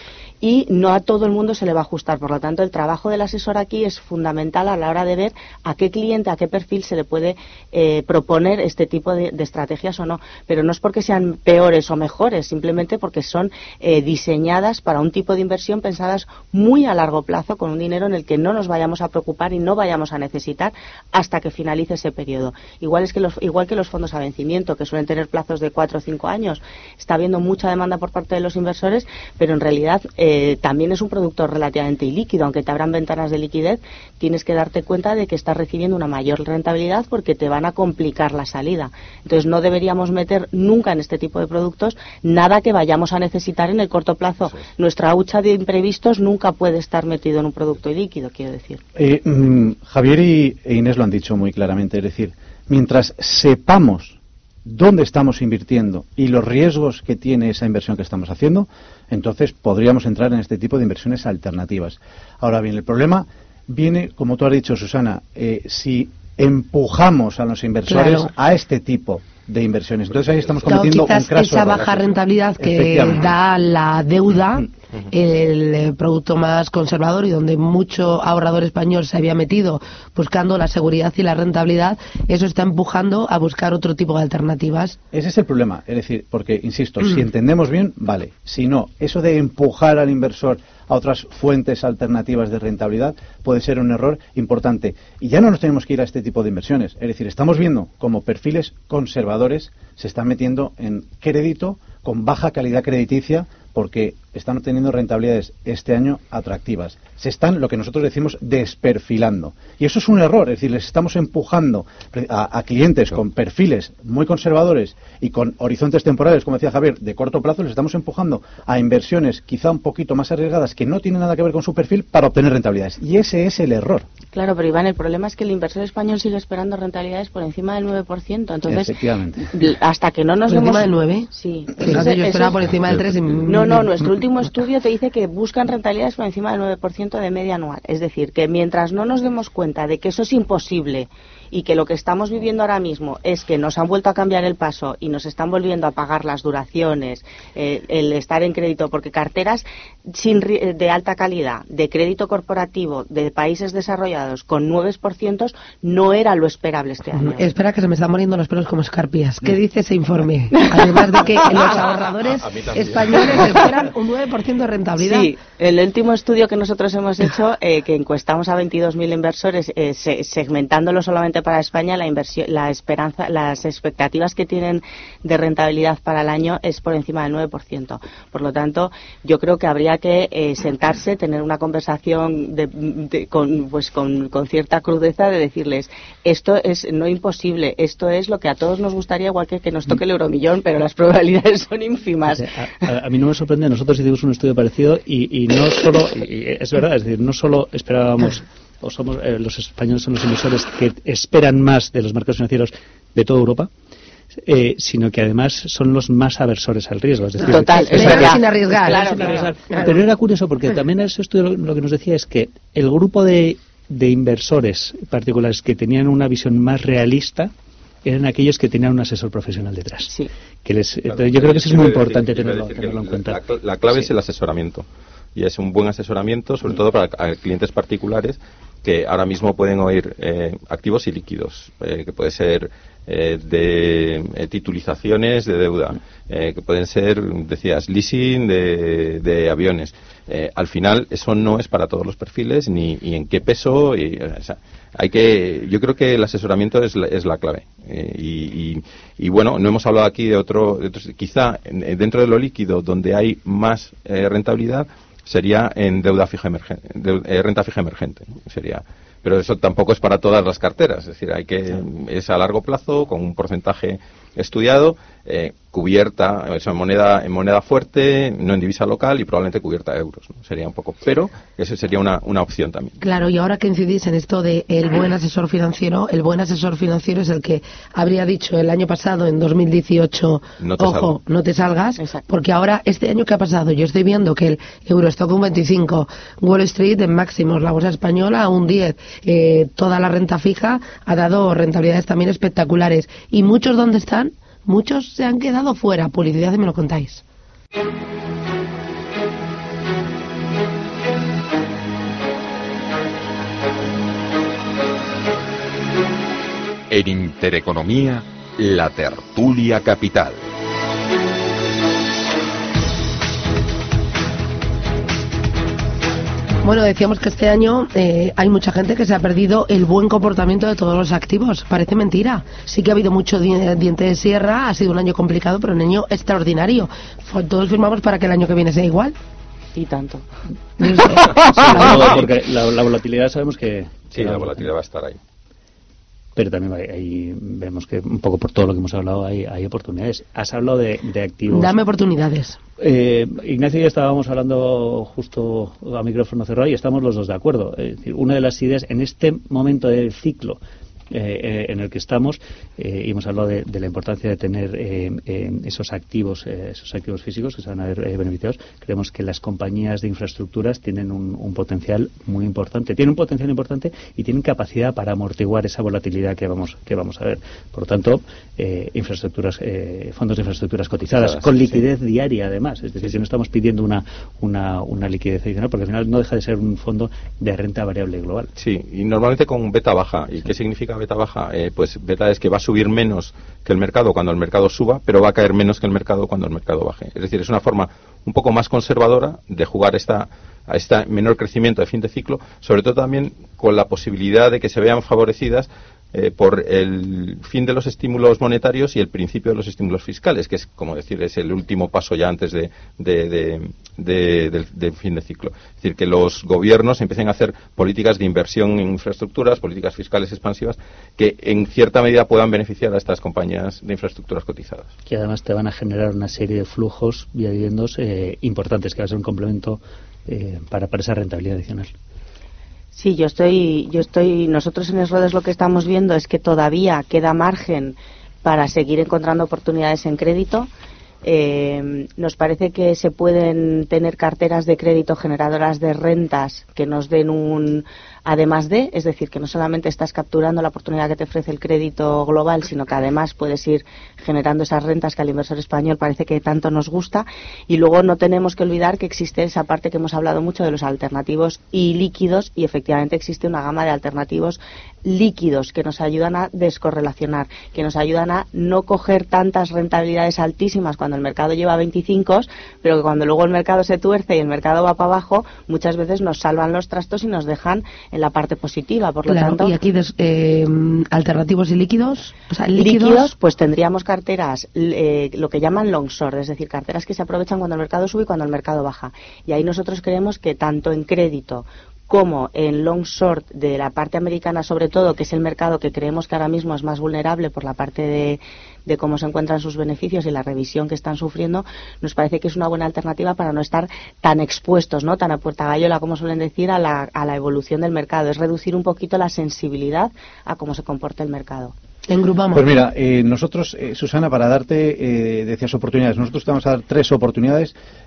y no a todo el mundo se le va a ajustar. Por lo tanto, el trabajo del asesor aquí es fundamental a la hora de ver a qué cliente, a qué perfil se le puede eh, proponer este tipo de, estrategias o no. Pero no es porque sean peores o mejores, simplemente porque son eh, diseñadas para un tipo de inversión pensadas muy a largo plazo, con un dinero en el que no nos vayamos a preocupar y no vayamos a necesitar hasta que finalice ese periodo. Igual, es que los, igual que los fondos a vencimiento, que suelen tener plazos de cuatro o cinco años, está habiendo mucha demanda por parte de los inversores, pero en realidad eh, también es un producto relativamente ilíquido, aunque te abran ventanas de liquidez, tienes que darte cuenta de que estás recibiendo una mayor rentabilidad porque te van a complicar la salida. Entonces no deberíamos meter nunca en este tipo de productos nada que vayamos a necesitar en el corto plazo. Nuestra hucha de imprevistos nunca puede estar metido en un producto ilíquido, quiero decir. Eh, mm, Javier y e Inés lo han dicho muy claramente, es decir, mientras sepamos dónde estamos invirtiendo y los riesgos que tiene esa inversión que estamos haciendo, entonces podríamos entrar en este tipo de inversiones alternativas. Ahora bien, el problema viene, como tú has dicho, Susana, eh, si empujamos a los inversores a este tipo de inversiones. Entonces ahí estamos cometiendo un esa baja rentabilidad que da la deuda el producto más conservador y donde mucho ahorrador español se había metido buscando la seguridad y la rentabilidad, eso está empujando a buscar otro tipo de alternativas. Ese es el problema, es decir, porque, insisto, si entendemos bien, vale. Si no, eso de empujar al inversor a otras fuentes alternativas de rentabilidad puede ser un error importante. Y ya no nos tenemos que ir a este tipo de inversiones. Es decir, estamos viendo como perfiles conservadores se están metiendo en crédito con baja calidad crediticia porque están obteniendo rentabilidades este año atractivas. Se están, lo que nosotros decimos, desperfilando. Y eso es un error, es decir, les estamos empujando a, clientes con perfiles muy conservadores y con horizontes temporales, como decía Javier, de corto plazo, les estamos empujando a inversiones quizá un poquito más arriesgadas que no tienen nada que ver con su perfil para obtener rentabilidades. Y ese es el error. Claro, pero Iván, el problema es que el inversor español sigue esperando rentabilidades por encima del 9%. Entonces, hasta que no nos ¿Por encima del 9? Sí. yo esperaba por encima del 3 y... No, no, nuestro último estudio te dice que buscan rentabilidades por encima del 9% de media anual. Es decir, que mientras no nos demos cuenta de que eso es imposible y que lo que estamos viviendo ahora mismo es que nos han vuelto a cambiar el paso y nos están volviendo a pagar las duraciones, eh, el estar en crédito, porque carteras sin, de alta calidad, de crédito corporativo, de países desarrollados con 9% no era lo esperable este año. Espera que se me están muriendo los pelos como escarpias. ¿Qué dice ese informe? Además de que los ahorradores españoles esperan un 9% de rentabilidad. Sí, el último estudio que nosotros hemos hecho, eh, que encuestamos a 22.000 inversores, eh, segmentándolo solamente para España la inversión, la esperanza, las expectativas que tienen de rentabilidad para el año es por encima del 9%. Por lo tanto, yo creo que habría que eh, sentarse, tener una conversación con, pues con, cierta crudeza de decirles esto es no imposible, esto es lo que a todos nos gustaría, igual que que nos toque el euromillón, pero las probabilidades son ínfimas. A, mí no me sorprende, nosotros hicimos un estudio parecido y, no solo, es verdad, es decir, no solo esperábamos o somos eh, los españoles son los emisores que esperan más de los mercados financieros de toda Europa, eh, sino que además son los más aversores al riesgo. Es decir, Total, sin arriesgar. Pero era curioso porque también ese estudio lo, que nos decía es que el grupo de, de inversores particulares que tenían una visión más realista eran aquellos que tenían un asesor profesional detrás. Sí. Que les, yo creo que eso es muy importante tenerlo, en cuenta. La, clave es el asesoramiento. Y es un buen asesoramiento, sobre todo para clientes particulares que ahora mismo pueden oír eh, activos y líquidos, eh, que puede ser eh, de titulizaciones de deuda, que pueden ser, decías, leasing de, aviones. al final, eso no es para todos los perfiles, ni en qué peso. Y, hay que, yo creo que el asesoramiento es la, es la clave. Y, y, bueno, no hemos hablado aquí de otro, de quizá dentro de lo líquido, donde hay más rentabilidad, sería en deuda fija emergente, eh, renta fija emergente. Sería, pero eso tampoco es para todas las carteras. Es decir, hay que es a largo plazo con un porcentaje estudiado, eh, cubierta en moneda, en moneda fuerte, no en divisa local y probablemente cubierta de euros. Sería un poco. Pero esa sería una, una opción también. Claro, y ahora que incidís en esto de el buen asesor financiero, el buen asesor financiero es el que habría dicho el año pasado, en 2018, ojo, no te salgas, porque ahora, este año que ha pasado, yo estoy viendo que el euro está con un 25, Wall Street en máximos, la bolsa española a un 10, eh, toda la renta fija ha dado rentabilidades también espectaculares. ¿Y muchos dónde están? Muchos se han quedado fuera. Publicidad y me lo contáis. En Intereconomía, la tertulia capital. Bueno, decíamos que este año eh, hay mucha gente que se ha perdido el buen comportamiento de todos los activos. Parece mentira. Sí que ha habido mucho diente de sierra, ha sido un año complicado, pero un año extraordinario. Todos firmamos para que el año que viene sea igual. Y tanto. porque la, volatilidad sabemos que... Sí, la volatilidad va a estar ahí pero también ahí vemos que un poco por todo lo que hemos hablado hay, hay oportunidades. Has hablado de, activos. Dame oportunidades. Eh, Ignacio y yo estábamos hablando justo a micrófono cerrado y estamos los dos de acuerdo. Es decir, una de las ideas en este momento del ciclo eh, eh, en el que estamos eh, y hemos hablado de, la importancia de tener esos activos esos activos físicos que se van a ver beneficiados. Creemos que las compañías de infraestructuras tienen un, potencial muy importante tienen un potencial importante y tienen capacidad para amortiguar esa volatilidad que vamos que vamos a ver. Por lo tanto infraestructuras fondos de infraestructuras cotizadas con liquidez diaria además. Es decir si no estamos pidiendo una, una, una liquidez adicional porque al final no deja de ser un fondo de renta variable global. Sí y normalmente con beta baja. Y qué significa beta baja, eh, pues beta es que va a subir menos que el mercado cuando el mercado suba, pero va a caer menos que el mercado cuando el mercado baje. Es decir, es una forma un poco más conservadora de jugar esta, a este menor crecimiento de fin de ciclo, sobre todo también con la posibilidad de que se vean favorecidas eh, por el fin de los estímulos monetarios y el principio de los estímulos fiscales, que es, como decir, es el último paso ya antes de, del, fin de ciclo. Es decir, que los gobiernos empiecen a hacer políticas de inversión en infraestructuras, políticas fiscales expansivas, que en cierta medida puedan beneficiar a estas compañías de infraestructuras cotizadas. Que además te van a generar una serie de flujos y dividendos eh, importantes, que va a ser un complemento eh, para, para esa rentabilidad adicional. Sí, yo estoy, yo estoy, nosotros en Esrodes lo que estamos viendo es que todavía queda margen para seguir encontrando oportunidades en crédito. Eh, nos parece que se pueden tener carteras de crédito generadoras de rentas que nos den un además de, es decir, que no solamente estás capturando la oportunidad que te ofrece el crédito global, sino que además puedes ir generando esas rentas que al inversor español parece que tanto nos gusta. Y luego no tenemos que olvidar que existe esa parte que hemos hablado mucho de los alternativos y líquidos y efectivamente existe una gama de alternativos líquidos que nos ayudan a descorrelacionar, que nos ayudan a no coger tantas rentabilidades altísimas cuando el mercado lleva 25, pero que cuando luego el mercado se tuerce y el mercado va para abajo, muchas veces nos salvan los trastos y nos dejan la parte positiva. Por lo Claro, tanto, y aquí des- eh, alternativos y líquidos, o sea, líquidos, líquidos, pues tendríamos carteras, eh, lo que llaman long short, es decir, carteras que se aprovechan cuando el mercado sube y cuando el mercado baja. Y ahí nosotros creemos que tanto en crédito como en long short de la parte americana sobre todo, que es el mercado que creemos que ahora mismo es más vulnerable por la parte de, cómo se encuentran sus beneficios y la revisión que están sufriendo, nos parece que es una buena alternativa para no estar tan expuestos, ¿no? tan a puerta gallola, como suelen decir, a la, a la evolución del mercado. Es reducir un poquito la sensibilidad a cómo se comporta el mercado. Pues mira, eh, nosotros, eh, Susana, para darte, eh, decías oportunidades, nosotros te vamos a dar tres oportunidades